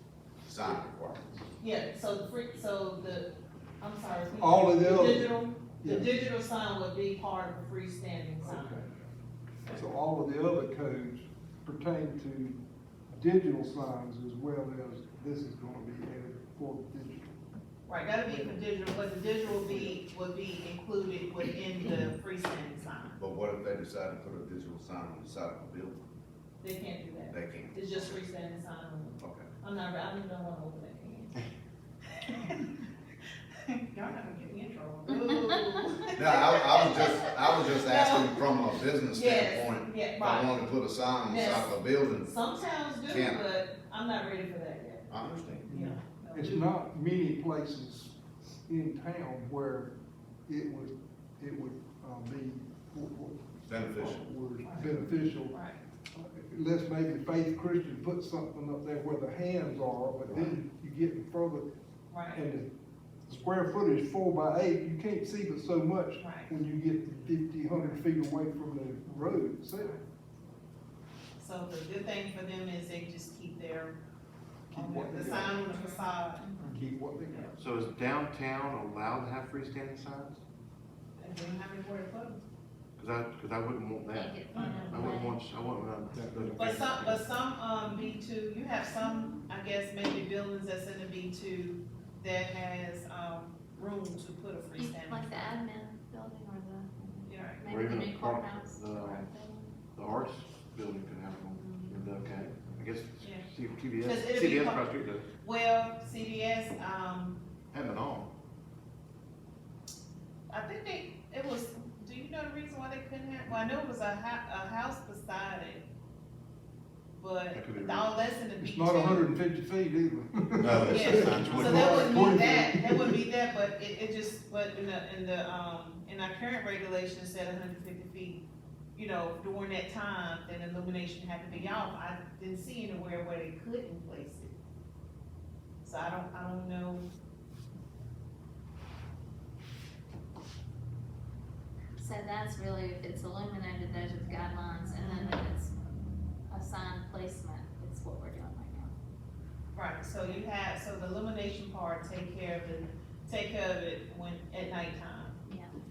sign requirements. Yeah, so the free, so the, I'm sorry. we- All of the those? Digital, the Yeah. digital sign would be part of the freestanding sign. Okay. So all of the other codes pertain to digital signs as well as this is gonna be added for digital. Right, that'll be for digital, but the digital will be, would be included within the freestanding sign, But what if they decide to put a digital sign on the side of a building? they can't do that, They can't. it's just freestanding sign only. Okay. I'm not, I don't want to open that can. Y'all not gonna get me in trouble. No, I, I was just, I was just asking from a business Yes, standpoint, yeah, if I right. wanted to put a sign on the side of a building, Some towns do, Can. but I'm not ready for that yet. I understand. Yeah. It's not many places in town where it would, it would, um, be, w- w- Beneficial. would beneficial Right, Unless maybe Faith Christian put something up there where the hands are, but then you get further, right, and the square footage is four by eight, you can't see but so much right. when you get fifty, hundred feet away from the road itself. So the good thing for them is they just keep their, Keep what the they sign on the facade, Keep what they got. So is downtown allowed to have freestanding signs? and they don't have anywhere to put them. Cause I, cause I wouldn't want that. Can't get one of I wouldn't them. want, I wouldn't. want- But some, but some, um, B two, you have some, I guess, maybe buildings that's in the B two that has, um, room to put a It's freestanding. Like the admin building or the, Yeah. Or maybe the even new a park, uh, courthouse. the- or a building. The arts building could have one, and okay, I guess Yeah. C- CVS, Because it'd be CVS part- across the street does, Well, CBS, um, have it all. I think they, it was, do you know the reason why they couldn't have, well, I know it was a hou- a house beside it. But That could be the all that's in the B two. It's not hundred and fifty feet either. No, it's- Yeah, it's not so 20. that wouldn't be Twenty. that, that wouldn't be that, but it, it just, but in the, in the, um, in our current regulation it said hundred fifty feet. You know, during that time, then illumination had to be off, I didn't see anywhere where they couldn't place it. So I don't, I don't know. So that's really, if it's illuminated, those are the guidelines, and then if it's assigned placement, it's what we're doing right now. Right, so you have, so the illumination part, take care of it, take care of it when, at nighttime. Yeah.